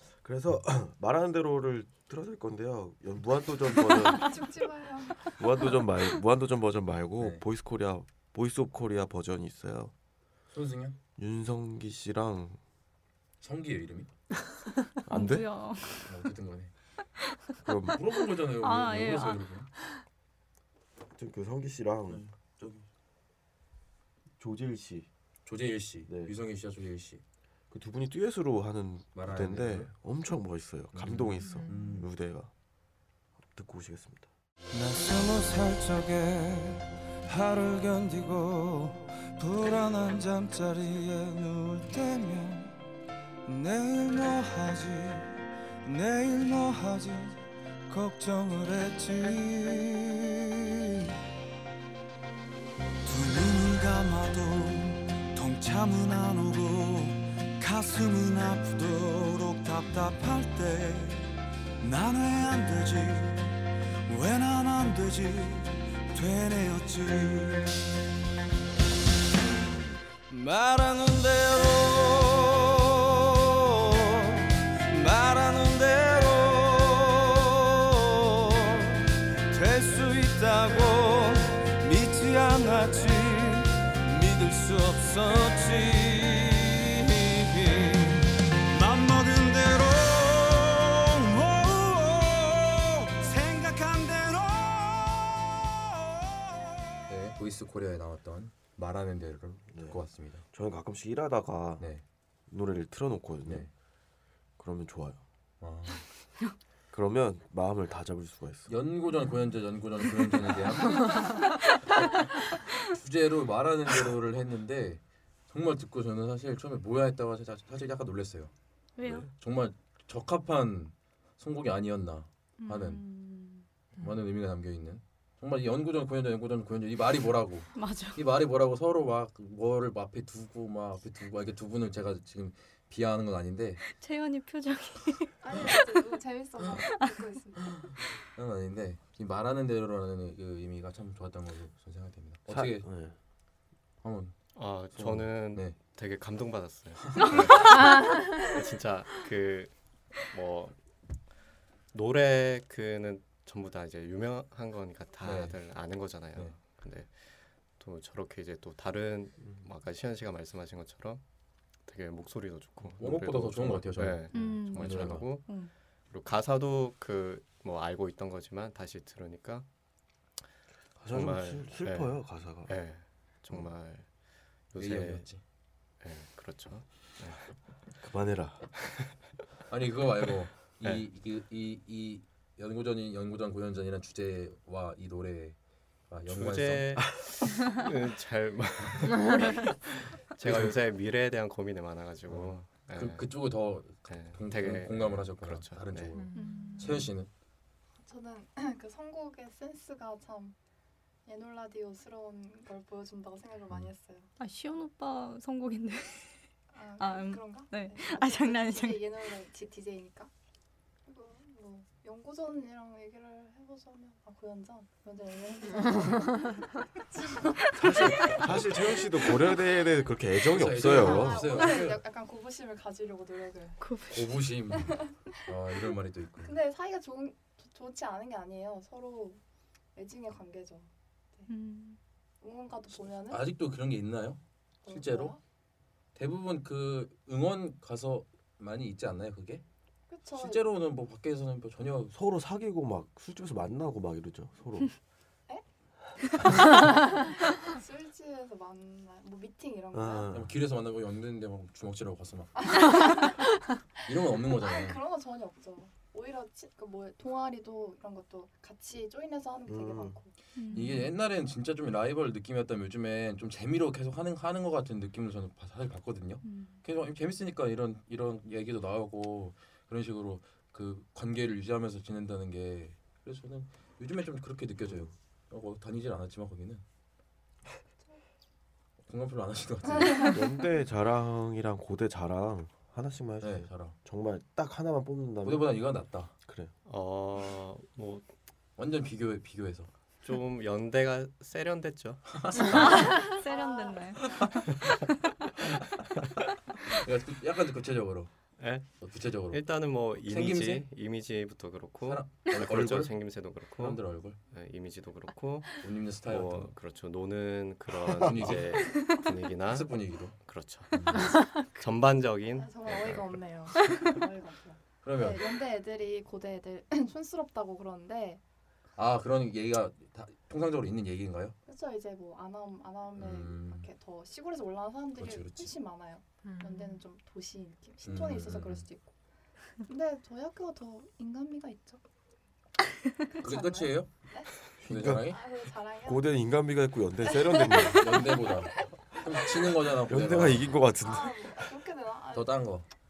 그래서 말하는 대로를 들어줄 건데요. 연- 무한도전 버전 아, 죽지 마요. 무한도전 말 무한도전 버전 말고 네. 보이스 코리아 보이스 오브 코리아 버전이 있어요. 손승현? 윤성기 씨랑 성기예요 이름이? 안 돼? 뭐야. 뭐 어쨌든 간에 그럼 물어본 거잖아요. 아, 왜, 예, 왜 그러세요, 아. 여러분? 하여튼 그 성기 씨랑 네, 저기. 조지일 씨 그 두 조재일 씨, 네. 유성일 씨와 조재일 씨. 그 분이 듀엣으로 하는 말하는 무대인데 대로. 엄청 멋있어요. 감동이 있어. 음. 무대가 듣고 오시겠습니다. 나 스무 살 적에 하루 견디고 불안한 잠자리에 누울 때면 내일 뭐 하지 내일 뭐 하지 걱정을 했지 두 눈을 감아도 통참은 안 오고 가슴은 아프도록 답답할 때 난 왜 안 되지 왜 난 안 되지 되뇌었지 말하는 대로 말하는 대로 시간에 네, 나왔던 말하는 대로 네. 듣고 왔습니다. 저는 가끔씩 일하다가 네, 노래를 틀어놓거든요. 네. 그러면 좋아요. 아, 그러면 마음을 다 잡을 수가 있어. 연고전 고현전 연고전 고현전에 대한 주제로 말하는 대로를 했는데 정말 듣고 저는 사실 처음에 뭐야 했다고 사실, 사실 약간 놀랐어요. 왜요? 정말 적합한 선곡이 아니었나 하는 음, 많은 의미가 담겨 있는 정말 이 연고전 고현전 연고전 고현전 이 말이 뭐라고 맞아. 이 말이 뭐라고 서로 막 뭐를 막 앞에 두고 막 앞에 두고 막 이렇게 두 분을 제가 지금 비하하는 건 아닌데 채연이 표정. 아니 진짜 너무 재밌어서 듣고 있습니다. 그런 건 아닌데 이 말하는 대로라는 그 의미가 참 좋았던 걸로 저는 생각됩니다. 사- 어떻게 네. 한번 아 저는 네. 되게 감동받았어요. 네. 진짜 그 뭐 노래 그는 전부 다 이제 유명한 거니까 다들 아는 거잖아요. 네. 근데 또 저렇게 이제 또 다른 음. 뭐 아까 시현 씨가 말씀하신 것처럼 되게 목소리도 좋고 음, 원곡보다 더 좋은 것 같아요, 저는. 네, 음. 정말 노래가. 잘하고 음. 그리고 가사도 그 뭐 알고 있던 거지만 다시 들으니까 가사 좀 정말, 슬, 슬퍼요 가사가. 예, 정말 요새 네. 의견이었지. 예, 그렇죠. 그만해라. 아니 그거 말고 네. 이이이 이, 이 연고전이 연고전 고현전이라는 주제와 이 노래의 연관성 주제는 잘 제가 요새 미래에 대한 고민이 많아가지고 예, 그 그쪽을 더 예, 동, 공감을 하셨구나. 그렇죠. 다른 네. 쪽으로. 음. 채연 씨는 저는 그 선곡의 센스가 참 예놀라디오스러운 걸 보여준다고 생각을 음. 많이 했어요. 아 시온 오빠 선곡인데. 아, 아, 음, 그런가? 네. 아 장난이 장. DJ 예놀라 DJ니까. 그리고 뭐 연구전이랑 얘기를 해보자면 아 고연전, 고연전 얘기해보자면 사실 사실 채영 씨도 고려대에 대해 그렇게 애정이 없어요. 애정이 없어요. 아, 오늘 약간 고부심을 가지려고 노력을. 고부심 아 이런 말이 또 있고. 근데 사이가 좋은 좋- 좋지 않은 게 아니에요. 서로 애증의 관계죠. 음. 응원가도 보면은 아직도 그런 게 있나요? 너무 실제로? 좋아요. 대부분 그 응원 가서 많이 있지 않나요 그게? 그쵸. 실제로는 뭐 밖에서는 뭐 전혀 서로 사귀고 막 술집에서 만나고 막 이러죠. 서로. 술집에서 만나 뭐 미팅 이런 거. 요 아, 뭐 길에서 만나고 연근인데 막 주먹질하고 갔어 막 이런 건 없는 거잖아요. 그런 건 전혀 없죠. 오히려 치, 그 뭐, 동아리도 이런 것도 같이 조인해서 하는 게 되게 음. 많고. 음. 이게 옛날엔 진짜 좀 라이벌 느낌이었다면 요즘엔 좀 재미로 계속 하는 하는 것 같은 느낌을 저는 바- 사실 봤거든요. 음. 계속 재밌으니까 이런 이런 얘기도 나오고 그런 식으로 그 관계를 유지하면서 지낸다는 게 그래서 저는 요즘에 좀 그렇게 느껴져요. 어, 뭐 다니질 않았지만 거기는 공감 별로 안 하시는 것 같아요. 연대 자랑이랑 고대 자랑 하나씩만 해주세요. 네, 잘하. 정말 딱 하나만 뽑는다면 고대보다 이거 낫다. 그래. 어, 완전 비교해 비교해서. 뭐 좀 연대가 세련됐죠. 세련됐나요? 아, 그러니까 약간- 약간 구체적으로. 어, 예? 구체적으로. 일단은 뭐 이미지, 생김새? 이미지부터 그렇고 사람- 그렇죠. 얼굴? 생김새도 그렇고 사람들 얼굴, 예, 이미지도 그렇고 옷 입는 스타일, 같은 뭐 거. 그렇죠. 노는 그런 분위기. 이제 분위기나 학습 분위기도. 그렇죠. 전반적인 아, 정말 어이가 약간 없네요. 어이가 없어. 그러면 네, 연대 애들이 고대 애들 촌스럽다고 그러는데 아 그런 얘기가 다 통상적으로 있는 얘기인가요? 그렇죠 이제 뭐 안암 안암에 음. 이렇게 더 시골에서 올라온 사람들이 그렇지, 그렇지. 훨씬 많아요. 연대는 좀 도시 느낌, 신촌에 음, 있어서 음, 그럴 음. 수도 있고. 근데 저희 학교가 더 인간미가 있죠. 그게 않나요? 끝이에요? 네? 고대 자랑이? 아, 그 자랑이야. 고대는 인간미가 있고 연대 세련됐네. 연대보다 그럼 지는 거잖아. 고대가. 네. 연대가 이긴 것 같은데. 아, 뭐, 그렇게 되나? 아, 더딴 거.